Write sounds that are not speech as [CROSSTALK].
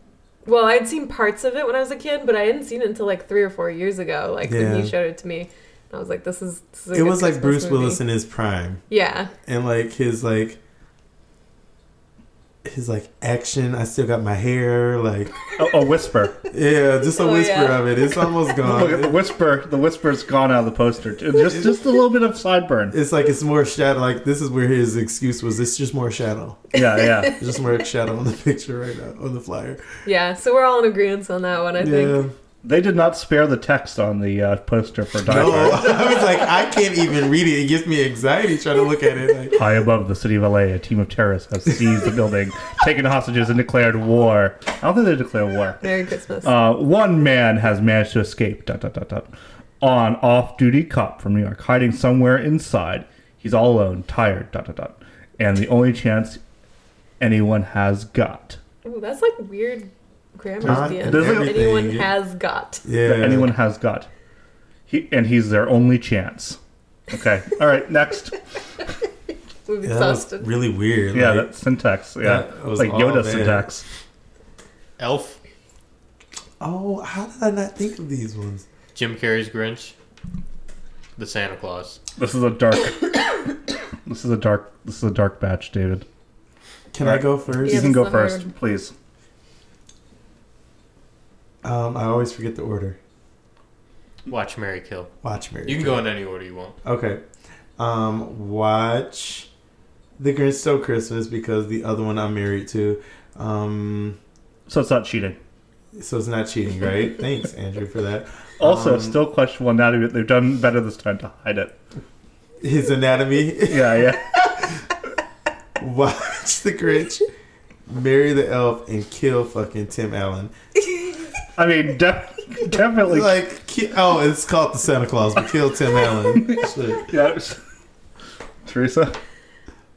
Well, I'd seen parts of it when I was a kid, but I hadn't seen it until like three or four years ago. Like when Yeah. you showed it to me, and I was like, "This is." This is a it good was like Christmas Bruce Willis movie. in his prime, Yeah, and like his like his like action. I still got my hair, like Oh, oh whisper. yeah, just a Oh, whisper yeah. of it. It's almost Look [LAUGHS] at the gone. whisper. The whisper's gone out of the poster. too. Just just a little bit of sideburn. It's like it's more shadow. Like this is where his excuse was. It's just more shadow. Yeah, yeah. It's just more shadow on the [LAUGHS] picture right now on the flyer. yeah. So we're all in agreement on that one. I think. They did not spare the text on the uh, poster for Die No, Hard. I was like, I can't even read it. It gives me anxiety trying to look at it. Like, High above the city of LA, a team of terrorists have seized the building, taken hostages, and declared war. I don't think they declare war. Merry Christmas. Uh, one man has managed to escape. Dot, dot, dot, dot. On off-duty cop from New York, hiding somewhere inside. He's all alone, tired. Dot, dot, dot. And the only chance anyone has got. Ooh, that's like weird grammar Huh? at the end. There's like- Anyone Everything. has got. yeah, that anyone has got. He and he's their only chance. [LAUGHS] Okay. All right. Next. We've Yeah, that was exhausted. really weird. Yeah, like, that syntax. Yeah, That was like all Yoda there. syntax. Elf, oh, how did I not think of these ones? Jim Carrey's Grinch, The Santa Claus. This is a [COUGHS] dark. this is a dark. This is a dark batch, David. Can All I right. go first? you Yeah, can go this is first, hard. please. Um, I always forget the order. Watch Mary Kill. Watch Mary. You can go in any order you want. Okay. Um, watch The Grinch Stole Christmas because the other one I'm married to. Um, So it's not cheating. so it's not cheating, right? Thanks, Andrew, for that. Also, Um, still questionable now that they've done better this time to hide it. His anatomy. [LAUGHS] Yeah, yeah. watch the Grinch, marry the elf, and kill fucking Tim Allen. [LAUGHS] I mean, def- definitely. Like, ki- oh, it's called the Santa Claus, but kill Tim Allen. Shit. yeah. Teresa.